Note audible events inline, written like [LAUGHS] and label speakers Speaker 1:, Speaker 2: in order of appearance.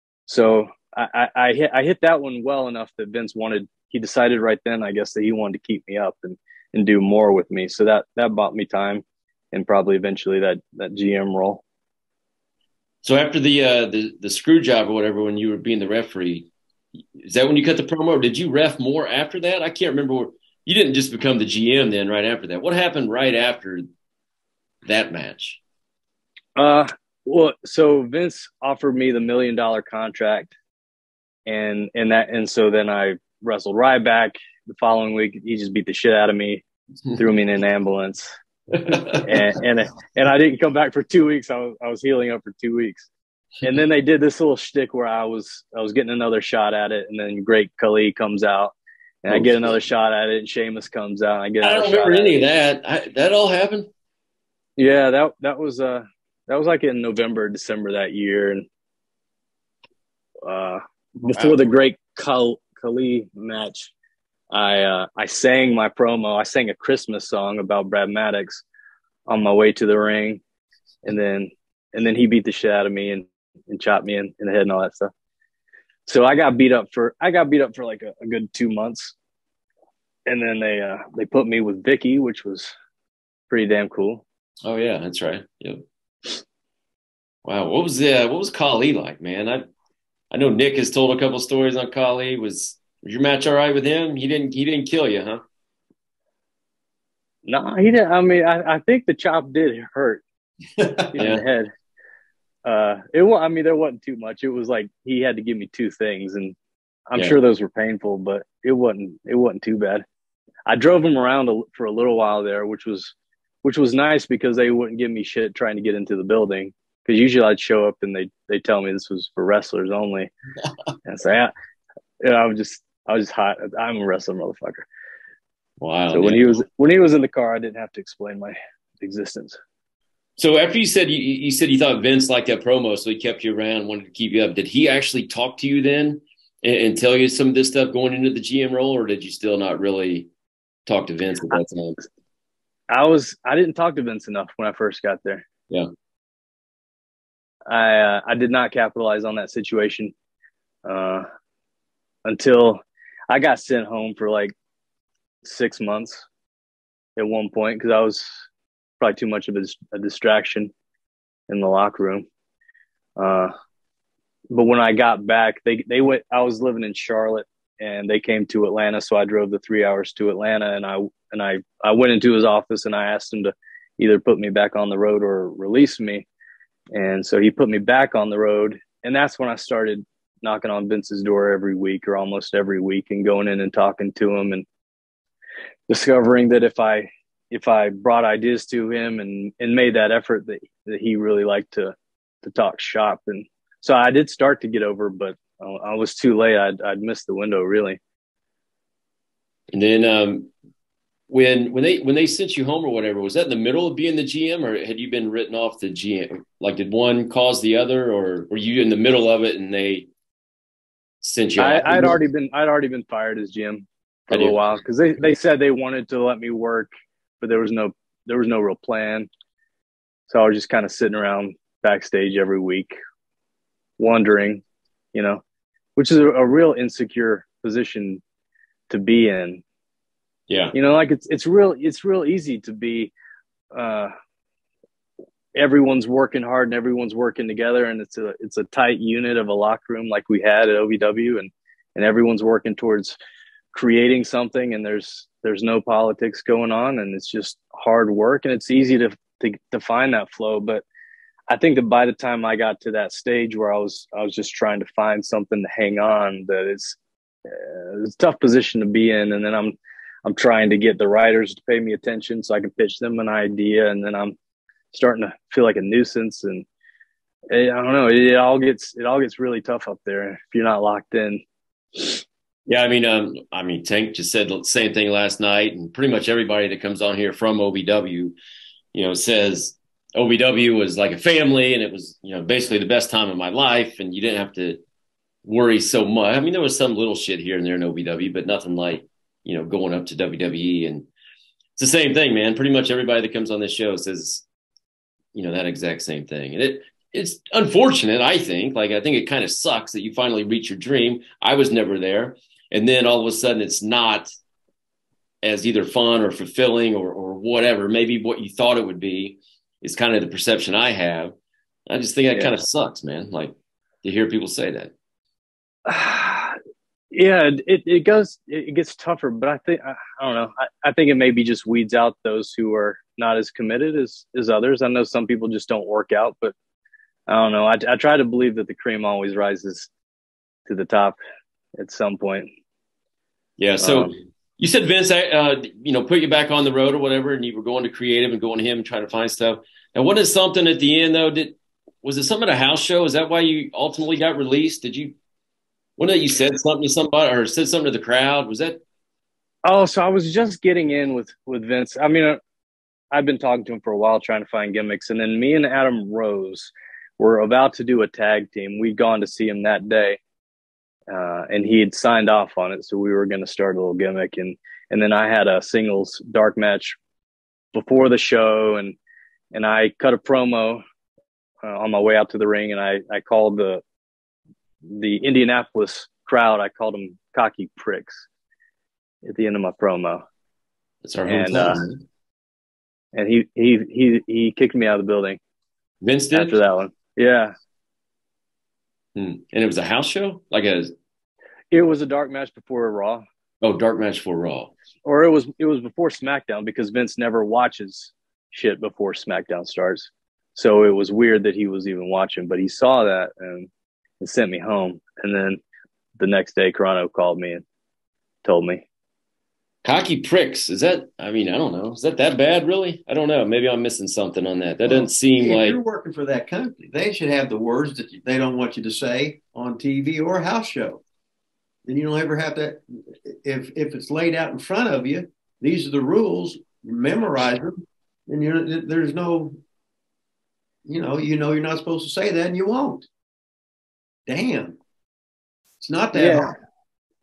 Speaker 1: So I, I, I hit I hit that one well enough that Vince wanted. He decided right then, I guess, that he wanted to keep me up and and do more with me. So that that bought me time, and probably eventually that that GM role.
Speaker 2: So after the uh, the the screw job or whatever, when you were being the referee, is that when you cut the promo, or did you ref more after that? I can't remember. You didn't just become the GM then right after that. What happened right after that match?
Speaker 1: Uh, well, so Vince offered me the million dollar contract, and and that and so then I wrestled Ryback. The following week, he just beat the shit out of me, [LAUGHS] threw me in an ambulance, [LAUGHS] and, and and I didn't come back for two weeks. I was I was healing up for two weeks and then they did this little shtick where I was I was getting another shot at it, and then Great Khali comes out, and oh, I get another shot at it, and Sheamus comes out. I get.
Speaker 2: I don't remember any of that. I, that all happened.
Speaker 1: Yeah, that that was uh that was like in November, December that year, and uh before wow. the Great Khali match, I uh I sang my promo. I sang a Christmas song about Brad Maddox on my way to the ring, and then and then he beat the shit out of me and and chopped me in, in the head and all that stuff. So I got beat up for I got beat up for like a, a good two months, and then they uh, they put me with Vickie, which was pretty damn cool.
Speaker 2: Oh yeah, that's right. Yep. Wow, what was the uh, what was Khali like, man? I I know Nick has told a couple stories on Khali. Was was your match all right with him? He didn't he didn't kill you, huh?
Speaker 1: No, he didn't. I mean, I, I think the chop did hurt [LAUGHS] in yeah. the head uh, it I mean, there wasn't too much. It was like he had to give me two things, and I'm yeah. sure those were painful, but it wasn't it wasn't too bad. I drove him around a, for a little while there, which was which was nice because they wouldn't give me shit trying to get into the building. Because usually I'd show up and they they tell me this was for wrestlers only, [LAUGHS] and so yeah, I was just I was just hot. I'm a wrestler, motherfucker. Wow. So when he was when he was in the car, I didn't have to explain my existence.
Speaker 2: So after you said you, you said you thought Vince liked that promo, so he kept you around, wanted to keep you up. Did he actually talk to you then and, and, tell you some of this stuff going into the GM role, or did you still not really talk to Vince at that time?
Speaker 1: I was I didn't talk to Vince enough when I first got there.
Speaker 2: Yeah,
Speaker 1: I uh, I did not capitalize on that situation uh, until I got sent home for like six months at one point because I was probably too much of a, a distraction in the locker room. Uh, but when I got back, they they went. I was living in Charlotte, and they came to Atlanta, so I drove the three hours to Atlanta, and I and I I went into his office and I asked him to either put me back on the road or release me, and so he put me back on the road, and that's when I started knocking on Vince's door every week or almost every week, and going in and talking to him and discovering that if I if I brought ideas to him and and made that effort that that he really liked to to talk shop and so I did start to get over, but I was too late. I'd I'd missed the window really.
Speaker 2: And then um, when when they when they sent you home or whatever, was that in the middle of being the GM, or had you been written off the GM? Like, did one cause the other, or were you in the middle of it and they sent you?
Speaker 1: I, would already been I'd already been fired as GM for a little while because they they said they wanted to let me work but there was no there was no real plan. So I was just kind of sitting around backstage every week, wondering, you know, which is a, a real insecure position to be in.
Speaker 2: Yeah.
Speaker 1: You know, like it's it's real it's real easy to be uh everyone's working hard and everyone's working together and it's a it's a tight unit of a locker room like we had at OVW and and everyone's working towards creating something and there's there's no politics going on and it's just hard work and it's easy to to, to find that flow. But I think that by the time I got to that stage where I was I was just trying to find something to hang on that it's uh, it's a tough position to be in. And then I'm I'm trying to get the writers to pay me attention so I can pitch them an idea. And then I'm starting to feel like a nuisance. And it, I don't know. It all gets it all gets really tough up there if you're not locked in
Speaker 2: yeah, I mean, um, I mean, Tank just said the same thing last night, and pretty much everybody that comes on here from OVW, you know, says OVW was like a family, and it was, you know, basically the best time of my life, and you didn't have to worry so much. I mean, there was some little shit here and there in OVW, but nothing like, you know, going up to WWE, and it's the same thing, man. Pretty much everybody that comes on this show says, you know, that exact same thing, and it it's unfortunate, I think. Like, I think it kind of sucks that you finally reach your dream. I was never there and then all of a sudden it's not as either fun or fulfilling or, or whatever. Maybe what you thought it would be is kind of the perception i have. I just think that yeah. kind of sucks man like to hear people say that. [SIGHS]
Speaker 1: Yeah it, it goes it gets tougher but i think i, I don't know. I, I think it maybe just weeds out those who are not as committed as as others. I know some people just don't work out but i don't know. I, I try to believe that the cream always rises to the top at some point
Speaker 2: yeah. So um, you said Vince, uh, you know, put you back on the road or whatever, and you were going to creative and going to him and trying to find stuff. And what is something at the end though? Did was it something at a house show? Is that why you ultimately got released? Did you? When that you said something to somebody or said something to the crowd? Was that?
Speaker 1: Oh, so I was just getting in with with Vince. I mean, uh, I've been talking to him for a while, trying to find gimmicks, and then me and Adam Rose were about to do a tag team. We'd gone to see him that day, uh, and he had signed off on it. So we were going to start a little gimmick, and and then I had a singles dark match before the show, and and I cut a promo uh, on my way out to the ring, and I I called the the Indianapolis crowd. I called them cocky pricks at the end of my promo.
Speaker 2: That's our and, uh,
Speaker 1: and he he he he kicked me out of the building.
Speaker 2: Vince did
Speaker 1: after that one. Yeah,
Speaker 2: Hmm. And it was a house show, like a.
Speaker 1: It was a dark match before Raw.
Speaker 2: Oh, dark match for Raw.
Speaker 1: Or it was it was before SmackDown because Vince never watches shit before SmackDown starts. So it was weird that he was even watching, but he saw that and, and sent me home. And then the next day, Carrano called me and told me.
Speaker 2: Cocky pricks. Is that, I mean, I don't know. Is that that bad, really? I don't know. Maybe I'm missing something on that. That well, doesn't seem
Speaker 3: if
Speaker 2: like.
Speaker 3: you're working for that company, they should have the words that they don't want you to say on TV or a house show. Then you don't ever have to, if, if it's laid out in front of you, these are the rules, memorize them, and you're, there's no, you know, you know you're not supposed to say that and you won't. Damn. It's not that yeah. hard.